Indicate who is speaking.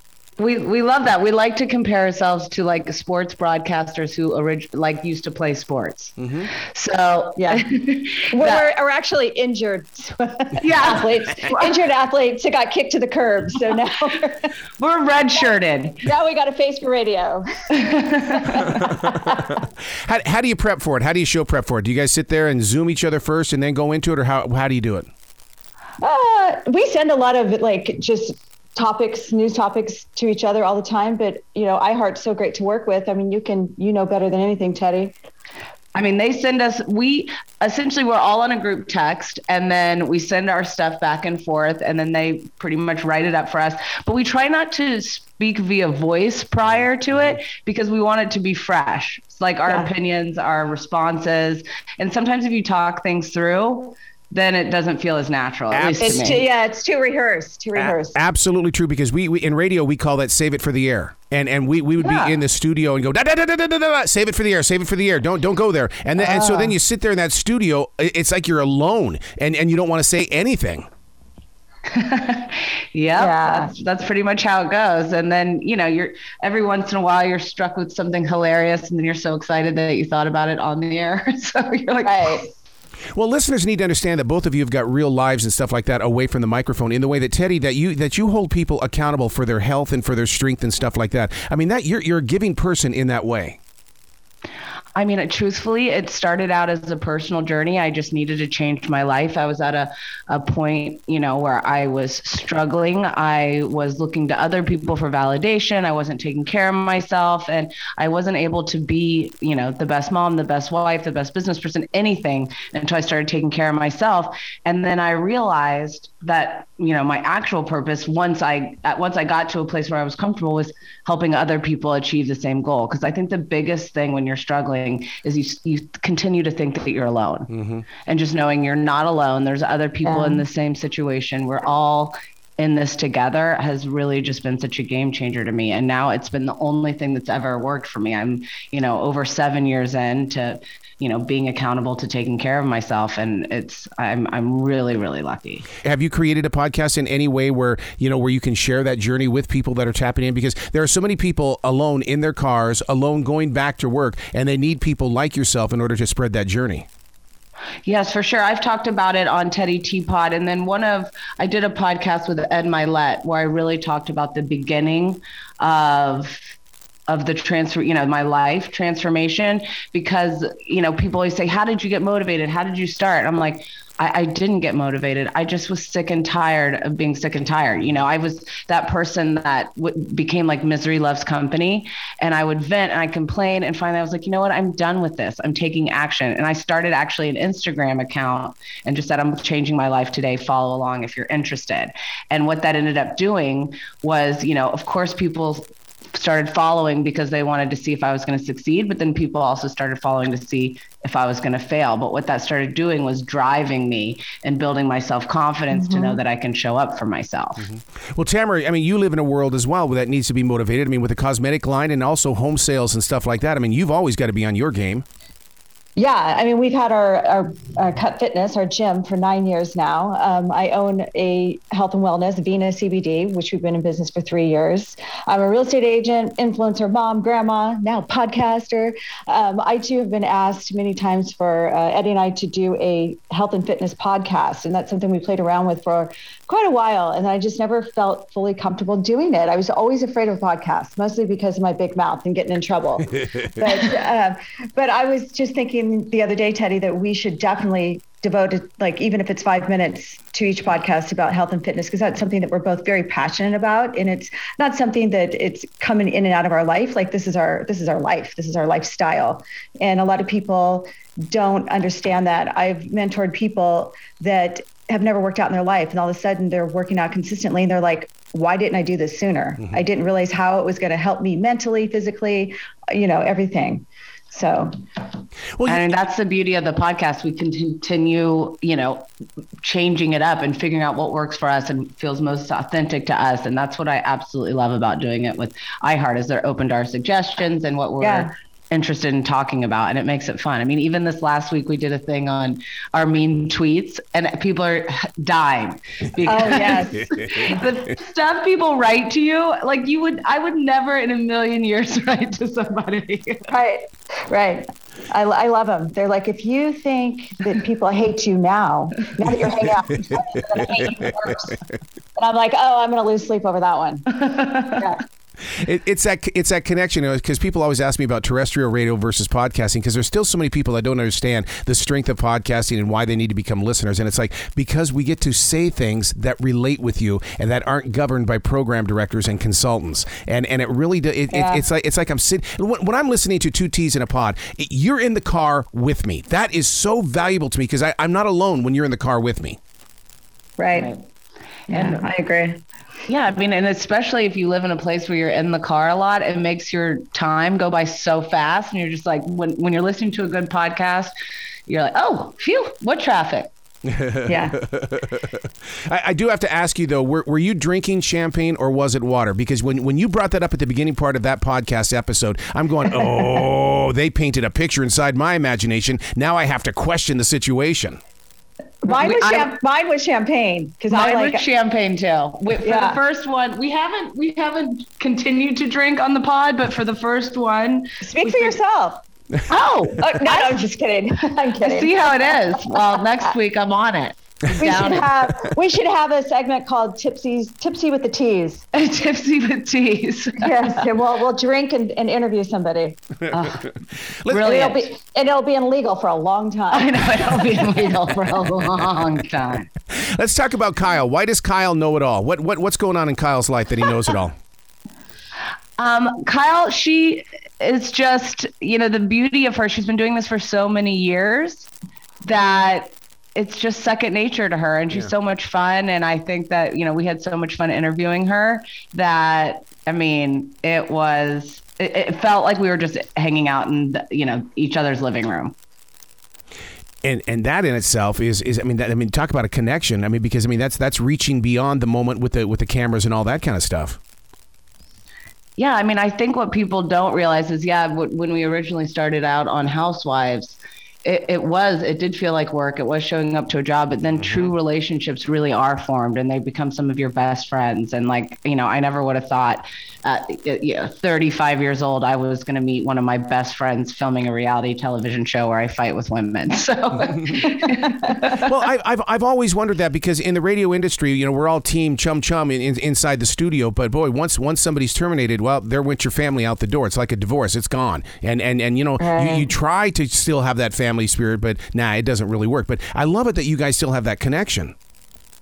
Speaker 1: We we love that. We like to compare ourselves to like sports broadcasters who orig- like used to play sports. So
Speaker 2: Yeah. We're,
Speaker 1: that-
Speaker 2: we're, we're actually injured
Speaker 1: Yeah.
Speaker 2: athletes, injured athletes that got kicked to the curb. So now, we're-
Speaker 1: we're red shirted.
Speaker 2: now we got a face for radio.
Speaker 3: How, how do you prep for it? How do you show prep for it? Do you guys sit there and zoom each other first and then go into it or how, how do you do it?
Speaker 2: Uh, we send a lot of like just topics, news topics to each other all the time. But you know, iHeart's so great to work with. I mean, you can you know better than anything, Teddi.
Speaker 1: I mean, they send us, we essentially, we're all on a group text and then we send our stuff back and forth and then they pretty much write it up for us. But we try not to speak via voice prior to it because we want it to be fresh. It's like our
Speaker 2: Yeah.
Speaker 1: opinions, our responses. And sometimes if you talk things through, then it doesn't feel as natural. At least to
Speaker 2: It's
Speaker 1: me.
Speaker 2: too, yeah, it's too rehearsed. Too rehearsed.
Speaker 3: Absolutely true because we, we in radio we call that save it for the air. And and we, we would
Speaker 2: Yeah.
Speaker 3: be in the studio and go da, da, da, da, da, da, da, save it for the air, save it for the air. Don't don't go there. And then, and so ah. then you sit there in that studio. It's like you're alone and, and you don't want to say anything.
Speaker 1: Yep,
Speaker 2: Yeah.
Speaker 1: that's, that's pretty much how it goes. And then, you know, you're every once in a while you're struck with something hilarious and then you're so excited that you thought about it on the air. so you're like,
Speaker 2: Right.
Speaker 3: Well, listeners need to understand that both of you have got real lives and stuff like that away from the microphone. In the way that Teddi, that you that you hold people accountable for their health and for their strength and stuff like that. I mean, that you're you're a giving person in that way.
Speaker 1: I mean, it, truthfully, it started out as a personal journey. I just needed to change my life. I was at a, a point, you know, where I was struggling. I was looking to other people for validation. I wasn't taking care of myself and I wasn't able to be, you know, the best mom, the best wife, the best business person, anything until I started taking care of myself. And then I realized that, you know, my actual purpose once I once I got to a place where I was comfortable was helping other people achieve the same goal. Because I think the biggest thing when you're struggling is you you continue to think that you're alone, mm-hmm. and just knowing you're not alone. There's other people yeah. in the same situation. We're all in this together has really just been such a game changer to me and now it's been the only thing that's ever worked for me i'm you know over seven years in to you know being accountable to taking care of myself and it's i'm i'm really really lucky
Speaker 3: have you created a podcast in any way where you know where you can share that journey with people that are tapping in because there are so many people alone in their cars alone going back to work and they need people like yourself in order to spread that journey
Speaker 1: Yes, for sure. I've talked about it on Teddi Teapot. And then one of, I did a podcast with Ed Mylett where I really talked about the beginning of of the transfer, you know, my life transformation because, you know, people always say, How did you get motivated? How did you start? I'm like, I, I, didn't get motivated. I just was sick and tired of being sick and tired. You know, I was that person that w- became like misery loves company, and I would vent and I complain, and finally I was like, you know what? I'm done with this. I'm taking action, and I started actually an Instagram account and just said I'm changing my life today. Follow along if you're interested. And what that ended up doing was, you know, of course people started following because they wanted to see if I was going to succeed, but then people also started following to see if I was going to fail. But what that started doing was driving me and building my self confidence mm-hmm. to know mm-hmm. that I can show up for myself.
Speaker 3: Mm-hmm. Well, Tamra, I mean, you live in a world as well that needs to be motivated. I mean, with the cosmetic line and also home sales and stuff like that. I mean, you've always got to be on your game.
Speaker 2: Yeah, I mean, we've had our, our, our, Cut Fitness, our gym, for nine years now. Um, I own a health and wellness, Vena CBD, which we've been in business for three years. I'm a real estate agent, influencer, mom, grandma, now podcaster. Um, I too have been asked many times for uh, Eddie and I to do a health and fitness podcast, and that's something we played around with for quite a while. And I just never felt fully comfortable doing it. I was always afraid of podcasts, mostly because of my big mouth and getting in trouble. but, uh, but I was just thinking the other day, Teddi, that we should definitely devote like even if it's five minutes to each podcast about health and fitness because that's something that we're both very passionate about. And it's not something that it's coming in and out of our life. Like this is our this is our life. This is our lifestyle. And a lot of people don't understand that. I've mentored people that have never worked out in their life and all of a sudden they're working out consistently and they're like why didn't i do this sooner? Mm-hmm. i didn't realize how it was going to help me mentally physically you know everything so,
Speaker 1: well, and that's the beauty of the podcast. We continue, you know, changing it up and figuring out what works for us and feels most authentic to us. And that's what I absolutely love about doing it with iHeart is they're open to our suggestions and what we're yeah interested in talking about and it makes it fun. I mean, even this last week we did a thing on our mean tweets and people are dying because oh, yes. the stuff people write to you, like you would I would never in a million years write to somebody.
Speaker 2: Right. Right. I, I love them. They're like, if you think that people hate you now, now that you're hanging out, and I'm like, oh, I'm going to lose sleep over that one. Yeah.
Speaker 3: It, it's that it's that connection because people always ask me about terrestrial radio versus podcasting because there's still so many people that don't understand the strength of podcasting and why they need to become listeners. And it's like because we get to say things that relate with you and that aren't governed by program directors and consultants. And and it really do, it, yeah. it, it's like it's like I'm sitting when, when, I'm listening to two T's in a pod. you're in the car with me. That is so valuable to me because I'm not alone when you're in the car with me.
Speaker 2: Right. right. Yeah, and, I agree.
Speaker 1: Yeah, I mean, and especially if you live in a place where you're in the car a lot, it makes your time go by so fast. And you're just like, when, when you're listening to a good podcast, you're like, oh, phew, what traffic?
Speaker 2: yeah.
Speaker 3: I, I, do have to ask you though, were, were you drinking champagne or was it water? Because when, when you brought that up at the beginning part of that podcast episode, I'm going, oh, they painted a picture inside my imagination. Now I have to question the situation.
Speaker 2: Mine was, I, mine was champagne
Speaker 1: because I like was champagne too. We, for yeah. the first one, we haven't we haven't continued to drink on the pod, but for the first one,
Speaker 2: speak for yourself.
Speaker 1: Oh,
Speaker 2: oh uh, no, no, I'm just kidding. I'm kidding.
Speaker 1: I see how it is. Well, next week I'm on it.
Speaker 2: We should have we should have a segment called Tipsy's Tipsy with the Teas.
Speaker 1: Tipsy with teas.
Speaker 2: yes, and we'll we'll drink and, and interview somebody. Really, it'll be and it'll be illegal for a long time.
Speaker 1: I
Speaker 2: time.
Speaker 1: know it'll be illegal for a long time.
Speaker 3: Let's talk about Kyle. Why does Kyle know it all? What what what's going on in Kyle's life that he knows it all?
Speaker 1: Um, Kyle, she is just, you know, the beauty of her. She's been doing this for so many years that it's just second nature to her, and she's
Speaker 3: Yeah.
Speaker 1: so much fun. And I think that you know we had so much fun interviewing her that I mean, it was. It, it felt like we were just hanging out in, the, you know, each other's living room.
Speaker 3: And and that in itself is is I mean that I mean talk about a connection. I mean because I mean that's that's reaching beyond the moment with the with the cameras and all that kind of stuff.
Speaker 1: Yeah, I mean, I think what people don't realize is, yeah, w- when we originally started out on Housewives, it, it was, it did feel like work. It was showing up to a job, but then true relationships really are formed and they become some of your best friends. And like, you know, I never would have thought, uh, you know, 35 years old, I was going to meet one of my best friends filming a reality television show where I fight with women. So,
Speaker 3: well, I, I've I've always wondered that because in the radio industry, you know, we're all team chum chum in, in, inside the studio. But boy, once once somebody's terminated, well, there went your family out the door. It's like a divorce; it's gone. And and and you know, you, you try to still have that family spirit, but nah, it doesn't really work. But I love it that you guys still have that connection.